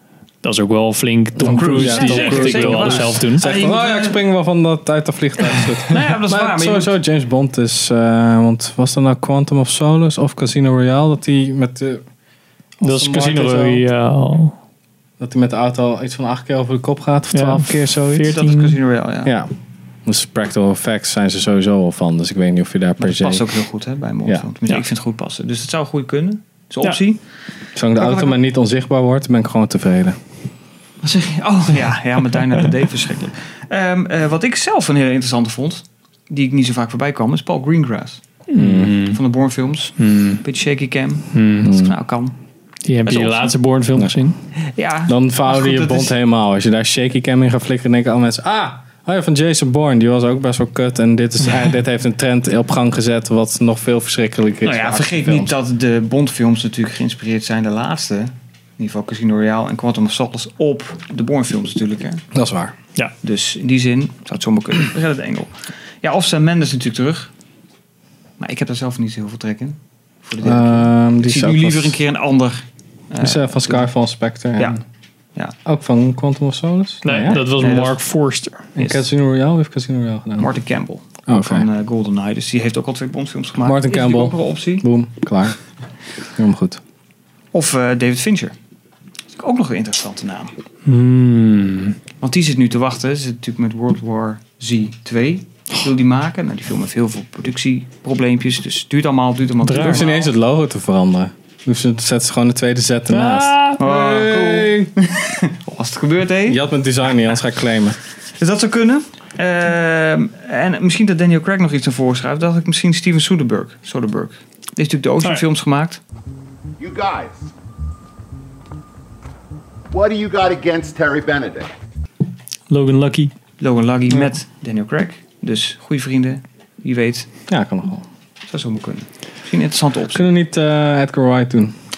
dat is ook wel flink Tom, Cruise Cruise, ja, die Tom zegt Cruise, ik wil zeker alles waar. zelf doen. Ja, Zegt je van, moet oh ja, wel- ik spring wel van dat, uit dat vliegtuig. Shit. Nou ja, dat is maar waar. Maar je sowieso, James Bond is, eh, want was dat nou Quantum of Solace of Casino Royale? Dat hij met de... Dat is Aston Martin Casino zo- Royale. Dat hij met de auto iets van acht keer over de kop gaat of Ja, twaalf keer zoiets. moet- dat is Casino Royale, ja. Ja. Dus practical effects zijn ze sowieso al van. Dus ik weet niet of je daar Maar per dat past se... ook heel goed hè, bij Bond. Ja. want tenminste, Ja. Ik vind het goed passen. Dus het zou goed kunnen. Het is een Ja. optie. Zolang de auto maar niet onzichtbaar wordt, ben ik gewoon tevreden. Wat zeg je? Oh ja, ja maar daarna dat deed verschrikkelijk. Ehm, eh, wat ik zelf een hele interessante vond, die ik niet zo vaak voorbij kwam, is Paul Greengrass. Hmm. Van de Bourne films. Een beetje shaky cam. Dat is van, nou kan. Die heb Dat je is de awesome. laatste Bourne film Ja. gezien. Ja, Dan vouwde goed, je dat bond is- helemaal. Als je daar shaky cam in gaat flikkeren, denken alle mensen... Ah, oh ja, van Jason Bourne. Die was ook best wel kut. En dit, is, hij- dit heeft een trend op gang gezet wat nog veel verschrikkelijker is. Nou ja, voor vergeet actiefilms. niet dat de Bondfilms natuurlijk geïnspireerd zijn, de laatste. In ieder geval Casino Royale en Quantum of Solace op de Bourne-films natuurlijk. Hè? Dat is waar. Dus in die zin zou het zomaar kunnen. We zetten het engel. Ja, of Sam Mendes natuurlijk terug. Maar ik heb daar zelf niet zo heel veel trek in. Voor de derde keer. Ehm, die Ik zie is ook nu van- liever een keer een ander. die is, eh, van Skyfall Spectre. Ja. en Ja. Ook van Quantum of Solace? Nee, Nou ja. dat was Nee, dat- Mark Forster. En Yes. Casino Royale heeft Casino Royale gedaan. Martin Campbell Oké. van eh, GoldenEye. Dus die heeft ook al twee Bondfilms gemaakt. Martin Is natuurlijk Campbell. ook wel een optie. Boom, klaar. Helemaal goed. Of eh, David Fincher. Dat is natuurlijk ook nog een interessante naam. Hmm. Want die zit nu te wachten. Ze zit natuurlijk met World War Z 2. Wil die maken? Nou, die film heeft heel veel productieprobleempjes. Dus het duurt allemaal, het duurt allemaal. het duurt Hoeft ze allemaal. ineens het logo te veranderen. Hoeft ze, zet ze gewoon de tweede zet ernaast. Ah, Oh, cool. Hey. Oh, Als het gebeurt, hé. Je had mijn design niet, anders ga ik claimen. Dus dat zou kunnen. Ehm, en misschien dat Daniel Craig nog iets naar voren schuift. Dat ik misschien Steven Soderbergh. Soderbergh. Die heeft natuurlijk de Ocean Oh ja. films gemaakt. You guys, what do you got against Terry Benedict? Logan Lucky. Logan Luggy met Daniel Craig. Dus goede vrienden. Wie weet. Ja, kan nog wel. Zou zomaar kunnen. Misschien een interessante optie. Kunnen we niet eh, Edgar Wright doen?